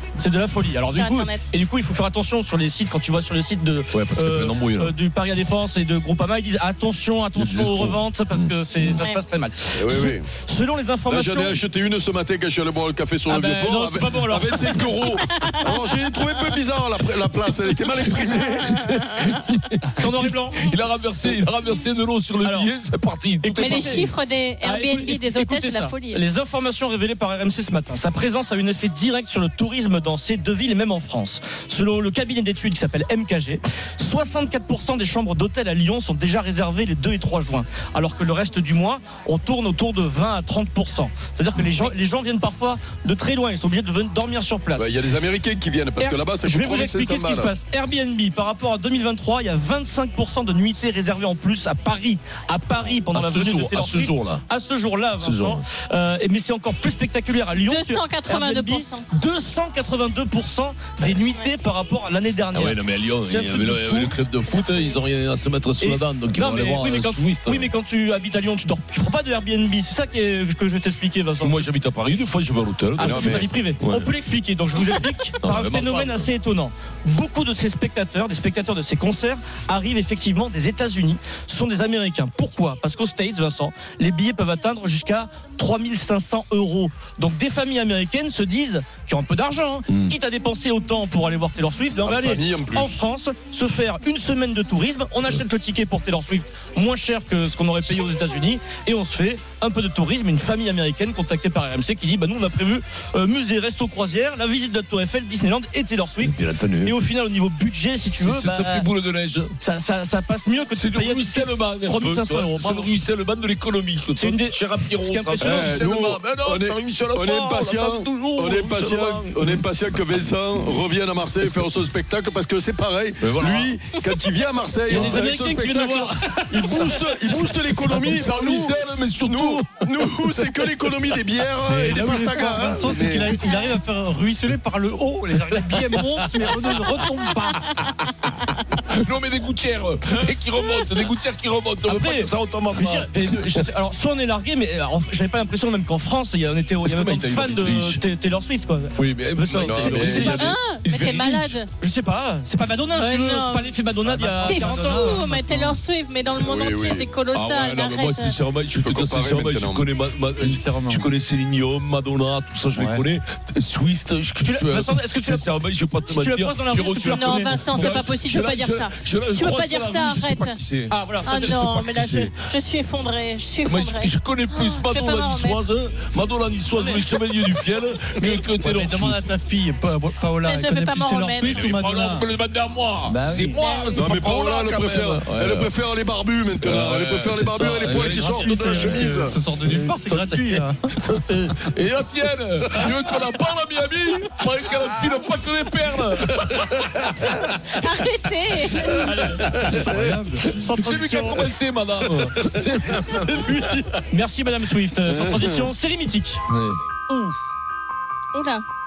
C'est de la folie. Alors du Sur coup, Internet. et du coup, il faut faire attention sur les sites quand tu vois sur le site de Ouais, parce qu'il y Euh, a plein d'embrouilles, là. du Paris à défense et de Groupama, ils disent attention, attention escrocs. aux reventes parce que c'est ça se Ouais. passe très mal. Eh oui, Se- oui. Selon les Là, informations. J'en ai acheté une ce matin quand je suis allé boire le café sur Ah le ben, vieux port. non, c'est pas bon, alors. 25 euros. Alors j'ai trouvé un peu bizarre la, la place. Elle était mal imprimée. Ah, C'est en noir et blanc. Il a renversé, il a renversé de l'eau sur le Alors, billet, c'est parti. Tout est Mais les parti. chiffres des Ah, Airbnb, écoute- des hôtels, écoutez c'est de la ça. folie. hein. Les informations révélées par RMC ce matin, sa présence a eu un effet direct sur le tourisme dans ces deux villes et même en France. Selon le cabinet d'études qui s'appelle MKG, 64% des chambres d'hôtel à Lyon sont déjà réservées les 2 et 3 juin, alors que le reste du mois, on tourne autour de 20 à 30%. C'est-à-dire que les gens, les gens viennent parfois de très loin, ils sont obligés de venir dormir sur place. Bah, Il y a des Américains qui viennent parce que là-bas, ça Je coûte vais vous 3500 expliquer ce qui se balles. passe. Airbnb, par rapport à 2023, il y a 25% de nuitées réservées en plus à Paris. À Paris, pendant À la ce venue de jour, à Taylor ce Swift. jour-là. À ce jour-là, Ce jour. Vincent. Euh, et- mais c'est encore plus spectaculaire à Lyon. que 282%. Airbnb, 282% des nuitées par rapport à l'année Ah dernière. ouais, non, mais à Lyon, il y C'est un avait truc de le, fou. le club de foot, hein, ils ont rien à se mettre sous Et- la dent, donc ils Non, vont mais- aller voir oui, mais un quand, Swift. oui, mais quand tu habites à Lyon, tu dors. Tu prends pas de Airbnb. C'est ça qui est- que je vais t'expliquer, Vincent. Moi, j'habite à Paris, des fois, je vais à l'hôtel. Ah, donc- ça, c'est ma vie privée. Ouais. On peut l'expliquer. Donc, je vous explique par un mais bon, phénomène pardon. assez étonnant. Beaucoup de ces spectateurs, des spectateurs de ces concerts, arrivent effectivement des États-Unis. Ce sont des Américains. Pourquoi Parce qu'aux States, Vincent, les billets peuvent atteindre jusqu'à 3500 euros. Donc, des familles américaines se disent, qui ont un peu d'argent, hein, Mm. quitte à dépenser autant pour aller voir Taylor Swift, ben, on va En aller Hmm. Ah, famille, en plus. en France se faire une semaine de tourisme. On achète le ticket pour Taylor Swift moins cher que ce qu'on aurait payé aux États-Unis et on se fait un peu de tourisme. Une famille américaine contactée par RMC qui dit bah, Nous, on a prévu euh, musée, resto, croisière, la visite de la Tour Eiffel, Disneyland et Taylor Swift. Et la tenue. Et au final, au niveau budget, si tu C'est- veux, c'est- bah, ça fait boule de neige. ça, ça- ça passe mieux que C'est tu du payais ruissellement. un peu, 3500 tu vois, euros. C'est le Bravo. ruissellement de l'économie. C'est une des- Cher à Pierrot, Ce qui est ça. impressionnant, Eh, c'est nous, nous, mais non, on est- Jean-Michel on Lepore, est on patient, l'attend toujours, on est Jean-Michel patient, Lepore. on est patient que Vincent revienne à Marseille faire son spectacle parce que c'est pareil. Mais voilà. Lui, quand il vient à Marseille, Il y a des avec Américains son qui viennent le spectacle, voir. il booste, il booste l'économie. Ça Nous, ruisselle, mais surtout. nous, nous, c'est que l'économie des bières Mais et des là où il est fort, pastagas. hein. Vincent, c'est qu'il a- il arrive à faire ruisseler par le haut. Les billets montent, mais ne retombent pas. Non, mais des gouttières. Et qui remontent, des gouttières qui remontent. On veut Après, pas que ça retombe en Je veux dire, bas. et le- je sais- alors, soit on est largué, mais alors, j'avais pas l'impression même qu'en France, il y a, on était, il y Parce avait que autant de Maïta, fans il est riche. de Ta- Taylor Swift, quoi. Oui, mais. Mais ça, Non, c'est- mais c'est il y a pas des- Hein il se Mais fait t'es riche. malade. Je sais pas, c'est pas Madonna, Ouais, si tu veux, non. c'est pas l'effet Madonna d'il y a T'es 40 ans. fou, mais Taylor Swift, mais dans le monde Oui, entier, oui. c'est Ah colossal. ouais, non, mais moi, arrête. sincèrement, je peux peux te dire comparer sincèrement, je maintenant. connais ma, ma- Sincèrement. tu connais Céline Dion, Madonna, tout ça, je les Ouais. connais. Swift, je, Tu la- Vincent, est-ce que tu la- sincèrement, je vais pas te Si tu la mentir, poses dans la Pierrot, rue, est-ce que tu la la reconnais Non, Vincent, c'est pas possible, je peux pas dire ça. Tu peux pas dire ça, arrête. Ah voilà, Ah ça, je sais non, pas mais qui là, c'est. je, je suis effondré. Je suis Moi, effondré. je, je connais plus vais pas Madonna m'en niçoise, Madonna niçoise, les chevaliers du fiel, mieux que Ouais, Taylor mais demande à Swift. ta fille, Pa- Paola. Mais je elle connaît vais pas plus m'en Taylor remettre. Swift ou Mais Madonna Paola, on peut le demander à moi. Bah C'est oui. moi, c'est Non pas mais Paola, elle quand même. préfère, Ouais, elle ouais. préfère les barbus maintenant. Ouais, elle préfère les c'est barbus ça. et les poils Elle qui est sortent de gratuite, la euh, chemise. Ça sort de nulle part, c'est gratuit. hein. Et la tienne Tu veux qu'on en parle à Miami Faudrait qu'elle file pas que des perles Arrêtez Sans C'est lui qui a transition. commencé, madame C'est c'est lui Merci Madame Swift, Euh, sans transition, série mythique. Ouh. Oula.